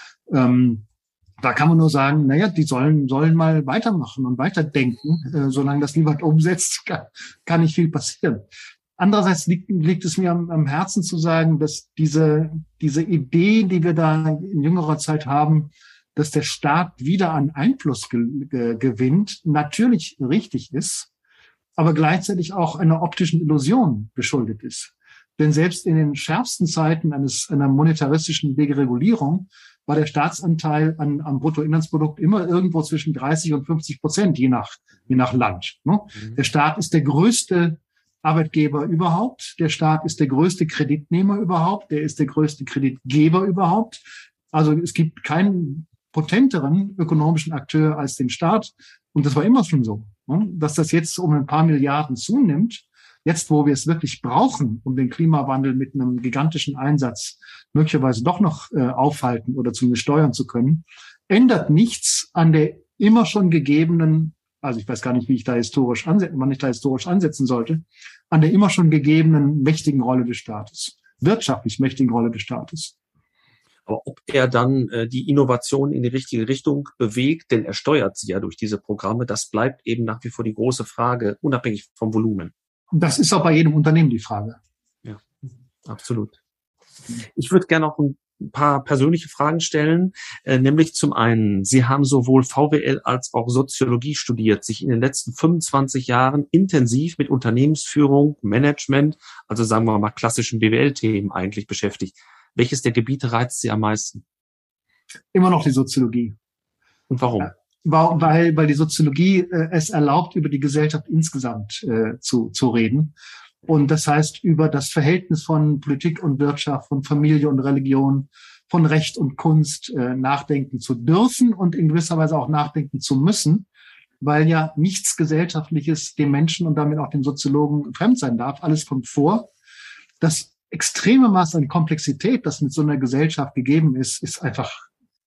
Ähm, da kann man nur sagen, naja, die sollen, sollen mal weitermachen und weiterdenken. Äh, solange das niemand umsetzt, kann, kann nicht viel passieren. Andererseits liegt, liegt es mir am, am, Herzen zu sagen, dass diese, diese Idee, die wir da in jüngerer Zeit haben, dass der Staat wieder an Einfluss ge, ge, gewinnt, natürlich richtig ist, aber gleichzeitig auch einer optischen Illusion geschuldet ist. Denn selbst in den schärfsten Zeiten eines, einer monetaristischen Deregulierung war der Staatsanteil an, am Bruttoinlandsprodukt immer irgendwo zwischen 30 und 50 Prozent, je nach, je nach Land. Ne? Mhm. Der Staat ist der größte Arbeitgeber überhaupt. Der Staat ist der größte Kreditnehmer überhaupt. Der ist der größte Kreditgeber überhaupt. Also es gibt keinen potenteren ökonomischen Akteur als den Staat. Und das war immer schon so. Ne? Dass das jetzt um ein paar Milliarden zunimmt, jetzt wo wir es wirklich brauchen, um den Klimawandel mit einem gigantischen Einsatz möglicherweise doch noch äh, aufhalten oder zumindest steuern zu können, ändert nichts an der immer schon gegebenen, also ich weiß gar nicht, wie ich da historisch ansetzen, wann ich da historisch ansetzen sollte, an der immer schon gegebenen mächtigen Rolle des Staates, wirtschaftlich mächtigen Rolle des Staates. Aber ob er dann äh, die Innovation in die richtige Richtung bewegt, denn er steuert sie ja durch diese Programme, das bleibt eben nach wie vor die große Frage, unabhängig vom Volumen. Das ist auch bei jedem Unternehmen die Frage. Ja, absolut. Ich würde gerne noch ein paar persönliche Fragen stellen, äh, nämlich zum einen, Sie haben sowohl VWL als auch Soziologie studiert, sich in den letzten 25 Jahren intensiv mit Unternehmensführung, Management, also sagen wir mal klassischen BWL-Themen eigentlich beschäftigt. Welches der Gebiete reizt Sie am meisten? Immer noch die Soziologie. Und warum? Ja weil, weil die Soziologie äh, es erlaubt, über die Gesellschaft insgesamt äh, zu, zu reden. Und das heißt, über das Verhältnis von Politik und Wirtschaft, von Familie und Religion, von Recht und Kunst äh, nachdenken zu dürfen und in gewisser Weise auch nachdenken zu müssen, weil ja nichts Gesellschaftliches dem Menschen und damit auch dem Soziologen fremd sein darf. Alles kommt vor. Das extreme Maß an Komplexität, das mit so einer Gesellschaft gegeben ist, ist einfach